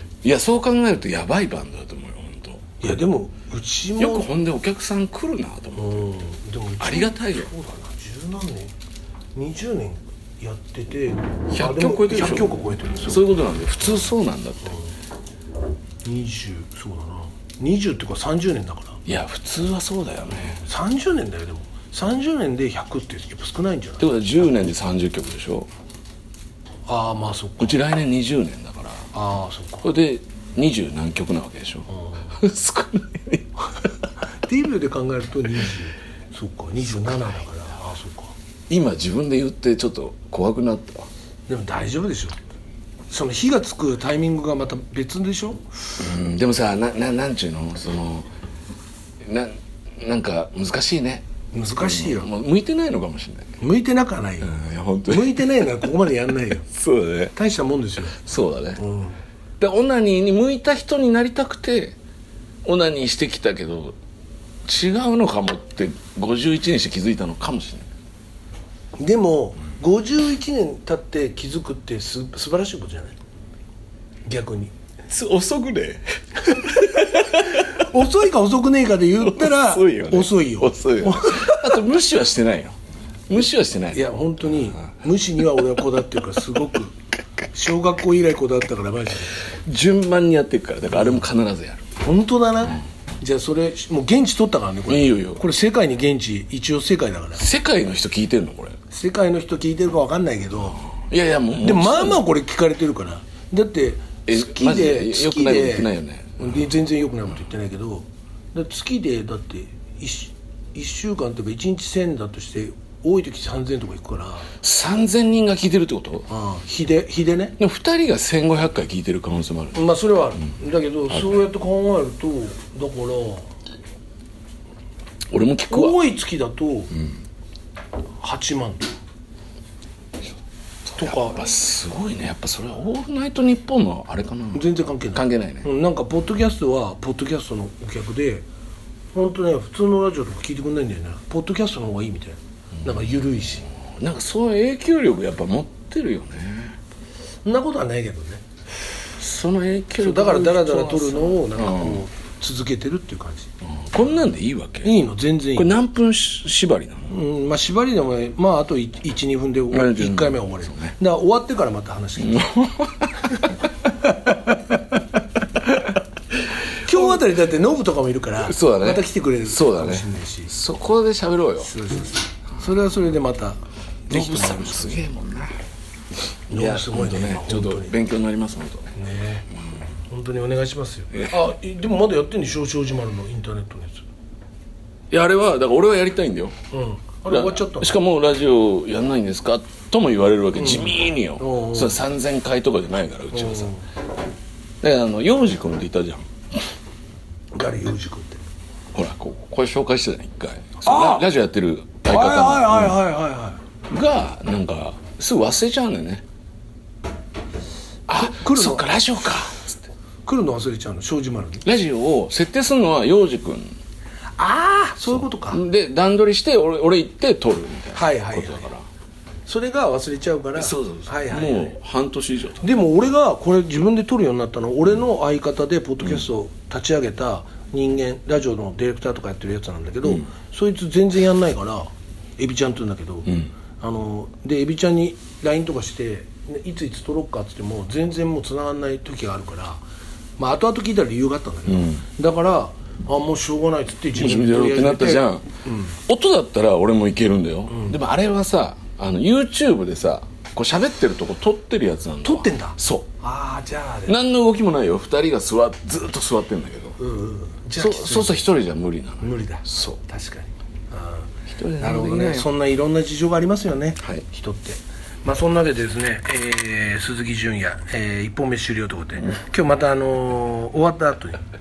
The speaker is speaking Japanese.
いやそう考えるとやばいバンドだと思うよ本いやでもうちも当。よくほんでお客さん来るなと思ううんでもうちもありがたいよそうだな十何年20年やってて100曲超えてるでしょ100曲超えてるんですよそういうことなんで普通そうなんだって20そうだな20っていうか30年だからいや普通はそうだよね30年だよでも30年で100ってやっぱ少ないんじゃなっいてことは10年で30曲でしょああまあそっかうち来年20年だからああそっかこれで20何曲なわけでしょ少ないねデビューで考えると20そっか27だからああそっか今自分で言ってちょっと怖くなったわでも大丈夫でしょその火がつくタイミングがまた別でしょうんでもさなななんちゅうのそのななんか難しいね難しいよもう向いてないのかもしれない向いてなくはないようんいや本当向にいてないならここまでやんないよそうだね大したもんですよそうだね、でオナニーに向いた人になりたくてオナニーしてきたけど違うのかもって51にして気づいたのかもしれないでも51年経って気づくってす素晴らしいことじゃない逆につ遅くね遅いか遅くねえかで言ったら遅いよ、ね、遅いよ遅いよ あと無視はしてないよ無視はしてないいや本当に無視には俺はこだっていうからすごく小学校以来こだわったからマジで順番にやっていくからだからあれも必ずやる本当だな、じゃあそれもう現地取ったからねこれいいよいいよこれ世界に現地一応世界だから世界の人聞いてんのこれ世界の人聞いてるか分かんないけどいやいやもうでもまああまあこれ聞かれてるからだってえ月マジででよく月ないことで言ってないよねうん全然よくないこと言ってないけどだって月でだって 1, 週間というか1日1000だとして多い時3000とかいくから3000人が聞いてるってことああ日で日でねでも2人が1500回聞いてる可能性もあるまあそれはある、だけどそうやって考えるとだから俺も聞くわ多い月だと8万とか、やっぱすごいねやっぱそれはオールナイトニッポンのあれかな全然関係ない関係ないねうん、なんかポッドキャストはポッドキャストのお客で本当ね普通のラジオとか聞いてくんないんだよねポッドキャストの方がいいみたいななんか緩いしなんかそういう影響力やっぱ持ってるよねそんなことはないけどねその影響そ力うだからダラダラ撮るのをなんかうこう続けてるっていう感じこんなんでいいわけいいの全然いいこれの何分し縛りなのうんまあ縛りでもねまああと12分でん1回目は終われるだから終わってからまた話聞く 今日あたりだってノブとかもいるからそうだねまた来てくれるかそうだもねしれないしそこで喋ろうよそうそうそうそれはそれでまたノブさんもすげえもんなノブすごいね本当ちょっと勉強になります本当ね本当にお願いしますよあいでもまだやってんでしょ庄司丸のインターネットのやついやあれはだから俺はやりたいんだようんあれ終わっちゃったのしかもラジオやんないんですかとも言われるわけ、地味によ、うんうんそれ3000回とかじゃないからうちはさ、だからあの幼児君っていたじゃん誰洋二君ってほらこうこれ紹介してたね一回そうララジオやってる相はい方はいのはいはいはいはがなんかすぐ忘れちゃうんだよねあ来るのそっかラジオかつってい来るの忘れちゃうの庄司丸にラジオを設定するのは幼児君ああそういうことかで段取りして俺俺行って撮るみたいなはいはいはいことだから、それが忘れちゃうからはいはいはもいう半年以上経っでも俺がこれ自分で撮るようになったの俺の相方でポッドキャストを立ち上げた人間、ラジオのディレクターとかやってるやつなんだけど、そいつ全然やんないからエビちゃんって言うんだけど、あのでエビちゃんに LINE とかしてねいついつ撮ろっかっつっても全然もう繋がんない時があるからまあ後々聞いたら理由があったんだけど、だからあもうしょうがないっつって自自分でやろうってなったじゃん、うん音だったら俺もいけるんだよ、でもあれはさあの YouTube でさこう喋ってるとこ撮ってるやつなんだわ撮ってんだそああじゃああれう何の動きもないよ2人が座っずっと座ってんだけど、うんうんじゃあそきうついそうそう1人じゃ無理なの無理だそう確かにああ一人でななるるほほどどねねそんないろんな事情がありますよね、はい人ってまあそんなわけでですね、えー鈴木純也、えー、1本目終了ということで、今日また、あのー終わった後に、は